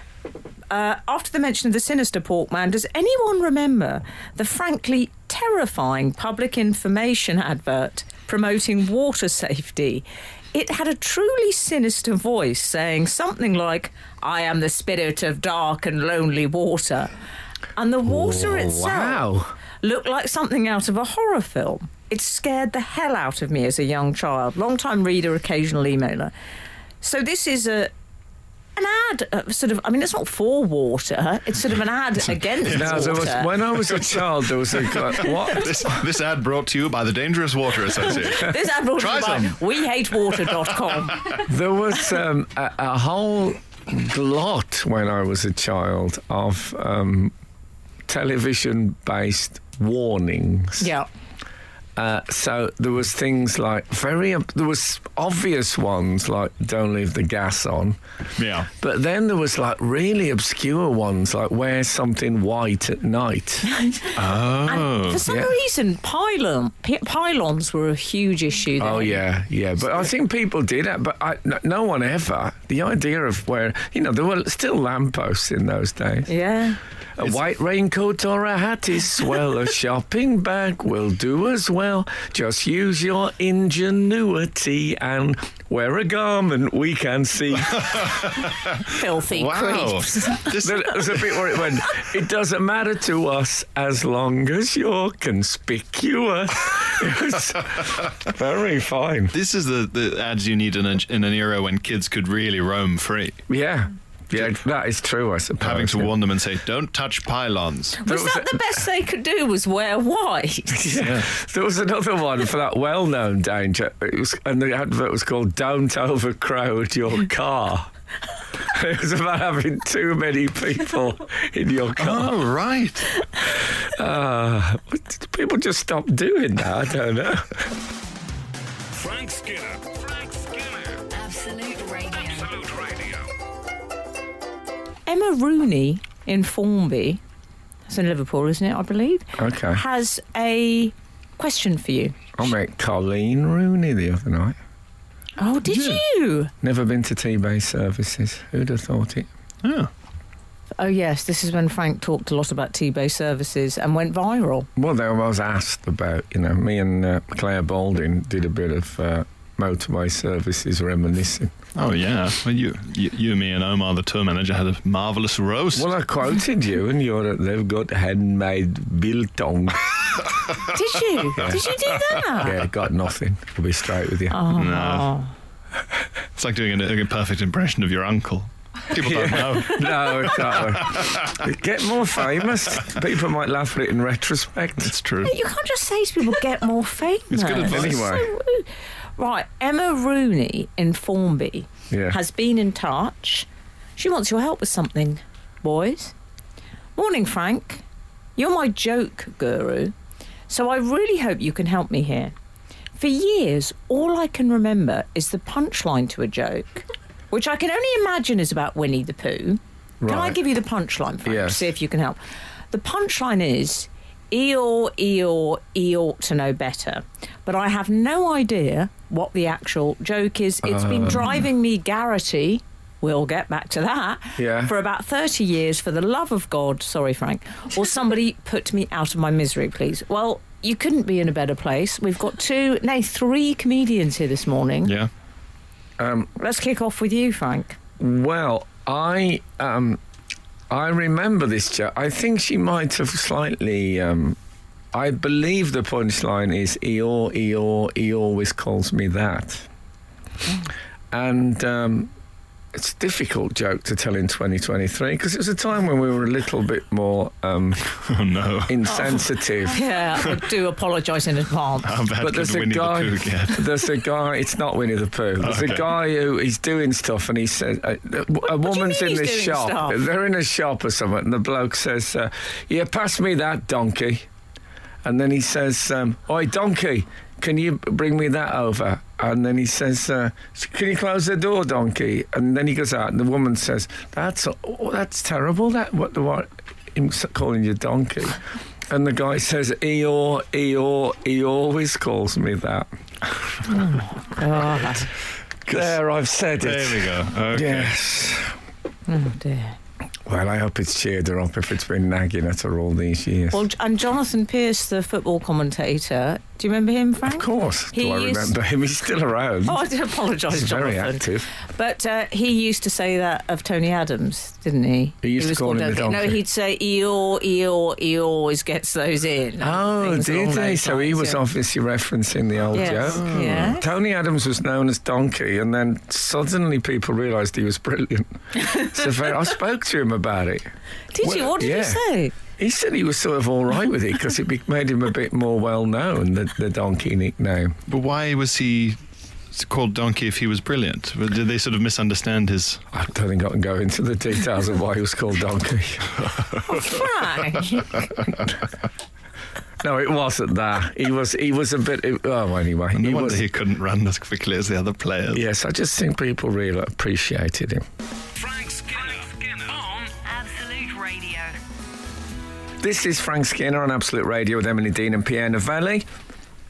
uh, after the mention of the sinister Porkman, does anyone remember the frankly terrifying public information advert promoting water safety? It had a truly sinister voice saying something like, I am the spirit of dark and lonely water. And the water itself wow. looked like something out of a horror film. It scared the hell out of me as a young child, long time reader, occasional emailer. So this is a an ad, uh, sort of. I mean, it's not for water. It's sort of an ad against Now, water. there was, when I was a child, there was a what? This, this ad brought to you by the Dangerous Water Association. this ad brought to Try you by some. wehatewater.com. There was um, a, a whole lot when I was a child of um, television-based warnings. yeah. Uh, so there was things like very there was obvious ones like don't leave the gas on, yeah. but then there was like really obscure ones like wear something white at night. Oh, And for some Yeah. reason, pylon, p- pylons were a huge issue there. Oh yeah, yeah. But I think people did that. But I, no, no one ever. The idea of where you know there were still lampposts in those days. Yeah. A white raincoat or a hat is swell. a shopping bag will do as well. Just use your ingenuity and wear a garment we can see. Filthy Wow. creeps. This, There- There's a bit where it went. It doesn't matter to us as long as you're conspicuous. It was very fine. this is the, the ads you need in, a, in an era when kids could really roam free. Yeah. Yeah, that is true, I suppose. Having to yeah. warn them and say, don't touch pylons. Was was that a- the best they could do? Was wear white? Yeah. There was another one for that well known danger. It was, and the advert was called Don't Overcrowd Your Car. it was about having too many people in your car. Oh, right. Uh, did people just stop doing that? I don't know. Frank Skinner. Frank Skinner. Absolute Radio. Absolute Radio. Emma Rooney in Formby, it's in Liverpool, isn't it? I believe. Okay. Has a question for you. I met Colleen Rooney the other night. Oh, did you? Never been to T Bay services. Who'd have thought it? Oh. Oh yes, this is when Frank talked a lot about T-Bay services and went viral. Well, there was asked about, you know, me and uh, Claire Baldwin did a bit of uh, motorway services reminiscing. Oh yeah, well, you, you, you, me, and Omar, the tour manager, had a marvelous roast. Well, I quoted you, and you're they've got handmade biltong. Did you? Did you do that? yeah, got nothing. I'll be straight with you. Oh. No. it's like doing a, a perfect impression of your uncle. People don't know. No, exactly. Get more famous. People might laugh at it in retrospect. It's true. You can't just say to people, get more famous. It's good advice. Anyway. So rude. right, Emma Rooney in Formby Yeah. has been in touch. She wants your help with something, boys. Morning, Frank. You're my joke guru, so I really hope you can help me here. For years, all I can remember is the punchline to a joke, which I can only imagine is about Winnie the Pooh. Can I Right. give you the punchline, Frank? Yes. See if you can help. The punchline is Eeyore, Eeyore, E ought to know better. But I have no idea what the actual joke is. It's been Um. driving me garrity. We'll get back to that. Yeah. For about 30 years, for the love of God, sorry, Frank, or somebody put me out of my misery, please. Well, you couldn't be in a better place. We've got two, nay, three comedians here this morning. Yeah. Let's kick off with you, Frank. Well, I um, I remember this joke. I think she might have slightly. Um, I believe the punchline is Eeyore, Eeyore, he always calls me that. And um, it's a difficult joke to tell in 2023 because it was a time when we were a little bit more um, Oh no. insensitive. Yeah, I do apologise in advance. How bad But could there's a Winnie guy. the Pooh get? There's a guy. It's not Winnie the Pooh. There's Okay. a guy who he's doing stuff, and he says uh, a, a woman's mean in he's this doing shop. stuff? They're in a shop or something, and the bloke says, uh, "Yeah, pass me that donkey," and then he says, um, "Oi, donkey, can you bring me that over?" And then he says, uh, "Can you close the door, donkey?" And then he goes out, and the woman says, "That's oh, that's terrible. That what the what him s- calling you donkey." And the guy says, Eeyore, Eeyore, he always calls me that. Oh, God. There, I've said There it. we go. Okay. Yes. Oh dear. Well, I hope it's cheered her up if it's been nagging at her all these years. Well, and Jonathan Pierce, the football commentator, do you remember him, Frank? of course, He do I used- remember him? He's still around. Oh, I do apologise, He's Jonathan. very active. But uh, he used to say that of Tony Adams, didn't he? He used to was call called him the No, donkey. he'd say Eeyore, Eeyore, He always gets those in. and Oh, things did along he? those So he lines, was yeah. obviously referencing the old Yes, joke. yes. Hmm. Tony Adams was known as Donkey, and then suddenly people realised he was brilliant. so very, I spoke to him about it. Did you? Well, What did yeah. you say? He said he was sort of all right with it because it be- made him a bit more well known, the, the Donkey nickname. But why was he called Donkey if he was brilliant? Did they sort of misunderstand his? I don't think I can go into the details of why he was called Donkey. Oh, Frank. No, it wasn't that. He was he was a bit. Oh, anyway. No he wonder was, he couldn't run as quickly as the other players. yes, I just think people really appreciated him. Frank Skinner, on Absolute Radio. This is Frank Skinner on Absolute Radio with Emily Dean and Pierre Novelli.